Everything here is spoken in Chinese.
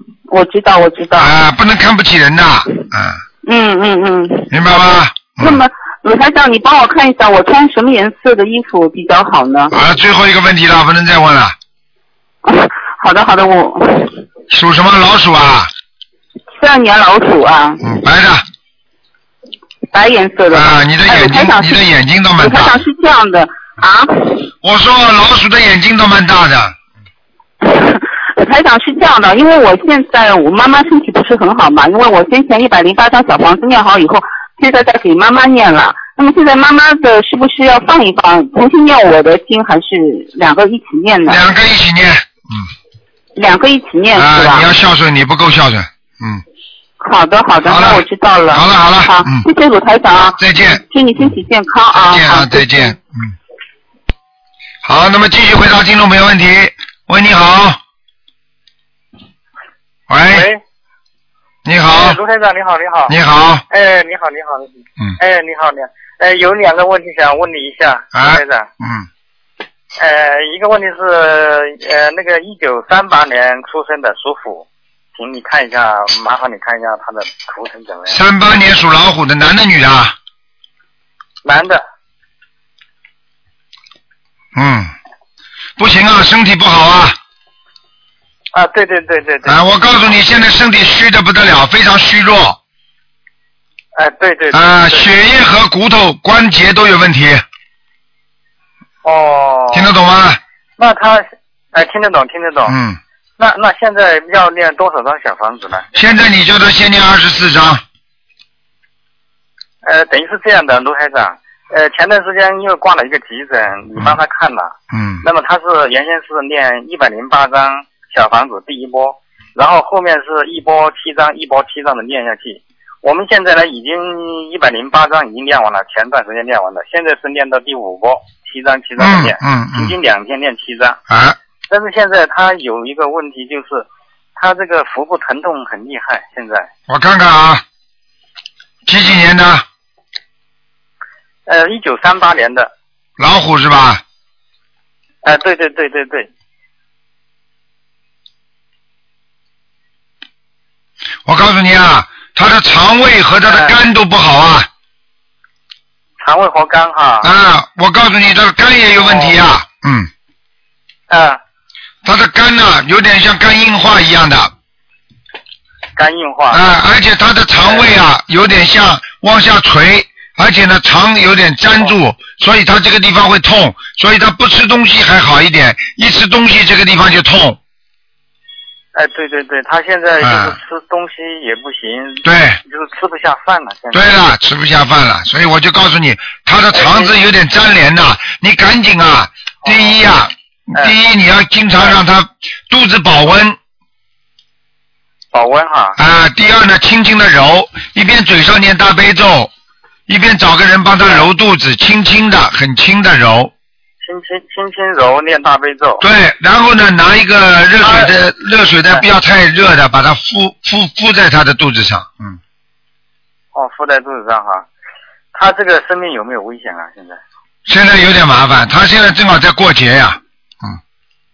我知道，我知道。啊，不能看不起人的，啊，嗯嗯嗯。明白吗？那嗯么，鲁台长，你帮我看一下，我穿什么颜色的衣服比较好呢？好了，最后一个问题了，不能再问了。好的，好的，我属什么老鼠啊？七二年老鼠啊，嗯，白的白颜色的。啊，你的哎，鲁眼台长睛，你是的眼睛倒蛮鲁台大长。是这样的啊。我说老鼠的眼睛倒蛮大的，台长是这样的，因为我现在我妈妈身体不是很好嘛，因为我先前一百零八张小房子念好以后，现在在给妈妈念了。那么现在妈妈的是不是要放一放，重新念我的经，还是两个一起念呢？两个一起念，两个一起念嗯，是啊，吧你？要孝顺，你不够孝顺，嗯，好的，好的，好了那我知道了。好了好了好嗯，谢谢鲁台长啊，再见。祝你身体健康啊！再见好啊，再见。。嗯。好，那么继续回答听众朋友问题。喂，你好。喂，喂，你哎好，卢台长，你好，你好，你好，哎，你好，你好，嗯哎，你好，你好，哎，有两个问题想问你一下，啊卢台长，嗯，呃，一个问题是，呃，那个一九三八年出生的属虎，请你看一下，麻烦你看一下他的图腾怎么样？三八年属老虎的男的女的啊？男的，啊嗯，不行啊，身体不好啊，啊，对对对对对，啊，我告诉你，现在身体虚的不得了，非常虚弱，哎，对对，对啊，对血液和骨头、关节都有问题，哦，听得懂吗？那他，哎，听得懂，听得懂，嗯，那那现在要念多少张小房子呢？现在你叫他先念二十四章，呃，等于是这样的，卢台长，呃，前段时间因为挂了一个急诊，你帮他看了。嗯，那么他是原先是念一百零八张小房子第一波，然后后面是一波七张，一波七张的念下去。我们现在呢，已经一百零八张已经念完了，前段时间念完了，现在是念到第五波，七张七张的嗯念，嗯平嗯，均两天念七张。啊，但是现在他有一个问题，就是他这个腹部疼痛很厉害，现在我看看啊，几几年的？呃，一九三八年的，老虎是吧？呃，对对对对对，我告诉你啊，他的肠胃和他哎的肝都不好啊肠胃和肝哈，啊！我告诉你，他的肝也有问题啊。嗯，哦嗯、他的肝呢、有点像肝硬化一样的肝硬化，啊，而且他的肠胃啊有点像往下垂，而且呢肠有点粘住，所以他这个地方会痛，所以他不吃东西还好一点，一吃东西这个地方就痛。哎，对对对，他现在就是啊吃东西也不行，对，就是吃不下饭了。现在对了，吃不下饭了，所以我就告诉你，他的肠子有点粘连呐、你赶紧啊！第一呀、哎第一你要经常让他肚子保温保温哈，啊。第二呢，轻轻的揉，一边嘴上念大悲咒，一边找个人帮他揉肚子，轻轻的，很轻的揉。轻轻轻轻揉，念大悲咒。啊对，然后呢，拿一个热水的、热水哎的，不要太热的，把它敷敷敷在他的肚子上。嗯，哦，敷在肚子上哈。他这个生命有没有危险啊？现在？现在有点麻烦，他现在正好在过节呀、